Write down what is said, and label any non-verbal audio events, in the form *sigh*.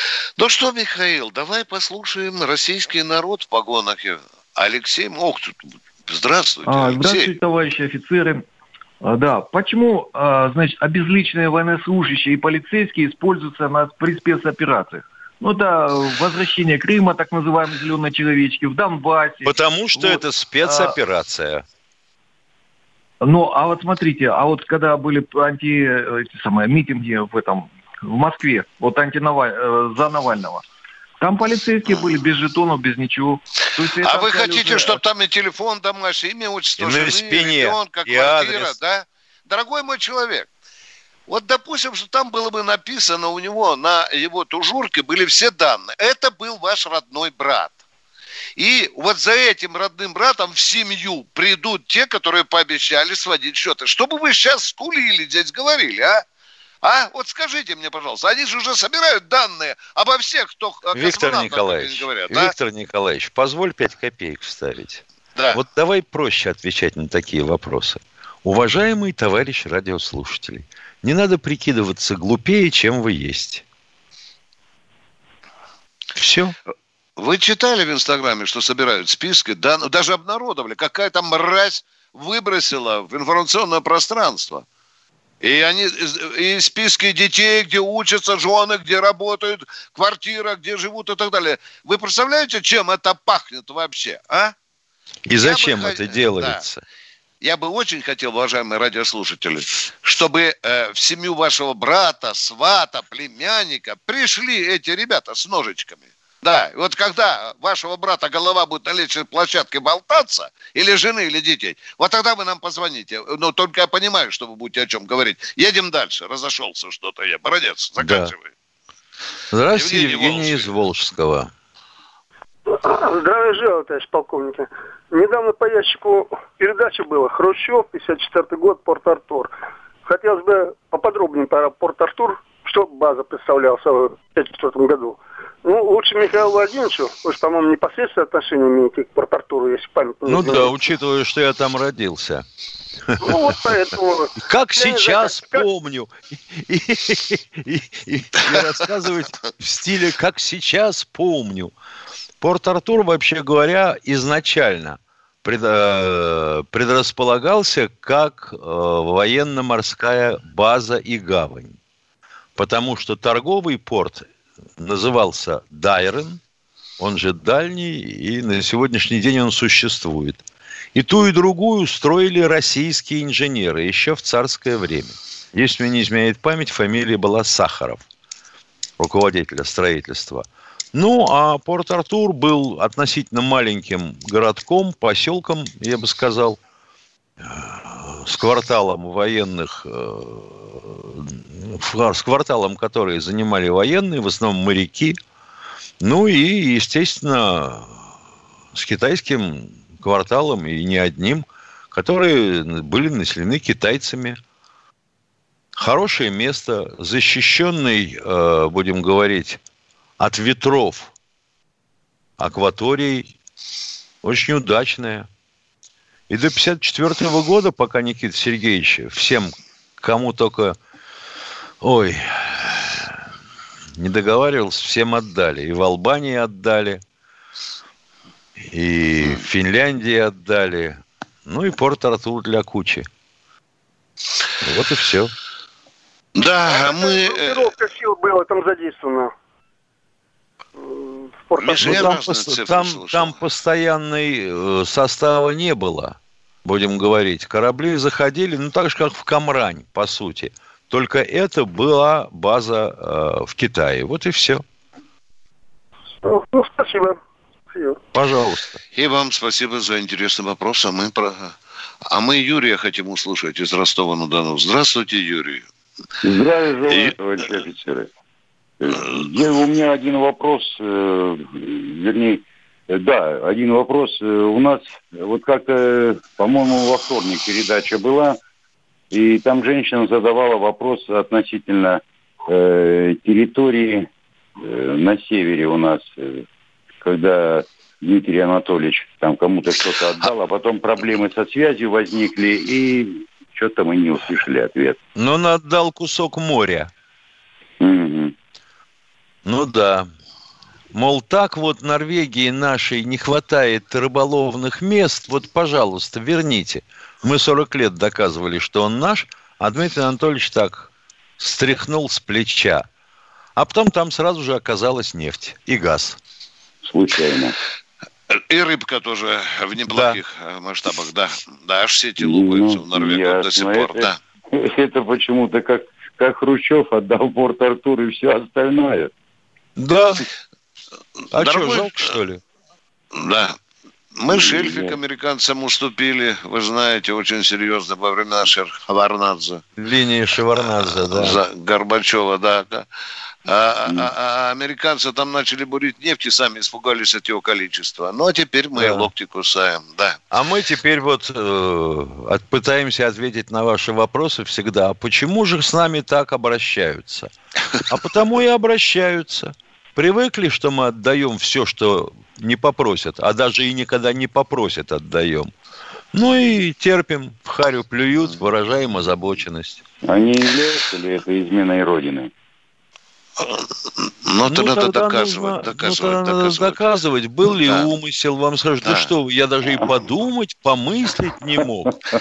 Ну что, Михаил, давай послушаем российский народ в погонах. Алексей, ох, тут, здравствуйте, А, Алексей. здравствуйте, товарищи офицеры. А, Да, почему, а, значит, обезличенные военнослужащие и полицейские используются на, при спецоперациях? Ну да, возвращение Крыма, так называемые зеленые человечки, в Донбассе. Потому что Вот. это спецоперация. Ну, а вот смотрите, а вот когда были анти, эти самые, митинги в этом, в Москве, вот антинаваль, э, за Навального, там полицейские были без жетонов, без ничего. То есть А вы хотите, уже- чтобы там и телефон домашний, имя, отчество, И на жены, спине, ребенка, и квартира, адрес. да? Дорогой мой человек, вот допустим, что там было бы написано у него на его тужурке были все данные. Это был ваш родной брат. И вот за этим родным братом в семью придут те, которые пообещали сводить счеты. Что бы вы сейчас скулили здесь говорили, а? А? Вот скажите мне, пожалуйста, они же уже собирают данные обо всех, кто Виктор Николаевич, говорят, да? Виктор Николаевич, позволь 5 копеек вставить. Да. Вот давай проще отвечать на такие вопросы. Уважаемый товарищ радиослушателей, не надо прикидываться глупее, чем вы есть. Все. Вы читали в Инстаграме, что собирают списки, да, ну, даже обнародовали, какая-то мразь выбросила в информационное пространство. И они и списки детей, где учатся жены, где работают, квартира, где живут и так далее. Вы представляете, чем это пахнет вообще, а? И Я зачем бы это делается? Я бы очень хотел, уважаемые радиослушатели, чтобы э, в семью вашего брата, свата, племянника пришли эти ребята с ножичками. Да, и вот когда вашего брата голова будет на лестничной площадке болтаться, или жены, или детей, вот тогда вы нам позвоните. Но только я понимаю, что вы будете о чем говорить. Едем дальше. Разошелся что-то я. Молодец, заканчивай. Здравствуйте, Евгений Евгений из Волжского. Здравия желаю, товарищ полковник. Недавно по ящику передача была «Хрущев», 54 год, Порт-Артур. Хотелось бы поподробнее про Порт-Артур, что база представляла в 1954 году. Ну, лучше Михаилу Владимировичу, вы же, по-моему, непосредственное отношение имеете к Порт-Артуру, если память не Ну да, учитывая, что я там родился. Ну, вот поэтому... *laughs* Как сейчас помню. И, и, и, и рассказывать в стиле «как сейчас помню». Порт-Артур, вообще говоря, изначально пред, э, предрасполагался как э, военно-морская база и гавань. Потому что торговый порт назывался Дайрен, он же дальний, и на сегодняшний день он существует. И ту, и другую строили российские инженеры еще в царское время. Если мне не изменяет память, фамилия была Сахаров, руководителя строительства. Ну, а Порт-Артур был относительно маленьким городком, поселком, я бы сказал, с кварталом военных, э, с кварталом, которые занимали военные, в основном моряки, ну и, естественно, с китайским кварталом и не одним, которые были населены китайцами. Хорошее место, защищенный, э, будем говорить, от ветров акваторий, очень удачная. И до 1954 года, пока Никита Сергеевич всем, кому только, ой, не договаривался, всем отдали. И в Албании отдали, и в Финляндии отдали, ну и Порт-Артур для кучи. Вот и все. Да, а мы... Группировка сил была там задействована. Ну, там, там, там постоянной э, состава не было, будем говорить. Корабли заходили, ну так же, как в Камрань, по сути. Только это была база э, в Китае. Вот и все. Ну, ну спасибо. Пожалуйста. И вам спасибо за интересный вопрос. А мы, про... а мы Юрия хотим услышать из Ростова-на-Дону. Здравствуйте, Юрий. Здравия желаю, товарищи офицеры. Я, у меня один вопрос, э, вернее, да, один вопрос. Э, у нас вот как-то, по-моему, во вторник передача была, и там женщина задавала вопрос относительно э, территории э, на севере у нас, э, когда Дмитрий Анатольевич там кому-то что-то отдал, а потом проблемы со связью возникли, и что-то мы не услышали ответ. Но он отдал кусок моря. Угу. Ну да. Мол, так вот Норвегии нашей не хватает рыболовных мест, вот, пожалуйста, верните. Мы 40 лет доказывали, что он наш, а Дмитрий Анатольевич так стряхнул с плеча. А потом там сразу же оказалась нефть и газ. Случайно. И рыбка тоже в неплохих да. масштабах, да. Да, аж сети лупаются ну, в Норвегии до сих пор, это, да. *laughs* Это почему-то как, как Хрущев отдал порт Артур и все остальное. Да. А Дорогой... что, жалко, что ли? Да. Мы шельфик американцам уступили, вы знаете, очень серьезно во времена Шеварнадзе. Линии Шеварнадзе, да. За Горбачева, да. да. А, а, а американцы там начали бурить нефть и сами испугались от его количества. Ну, а теперь мы да. локти кусаем, да. А мы теперь вот э, пытаемся ответить на ваши вопросы всегда. А почему же с нами так обращаются? А потому и обращаются. Привыкли, что мы отдаем все, что не попросят, а даже и никогда не попросят отдаем. Ну и терпим, в харю плюют, выражаем озабоченность. А не является ли это изменой Родины? Но ну, это надо доказывать, нужно, доказывать, ну, доказывать. доказывать. Был ли да. умысел, вам скажут, да. да что, я даже и подумать, помыслить не мог.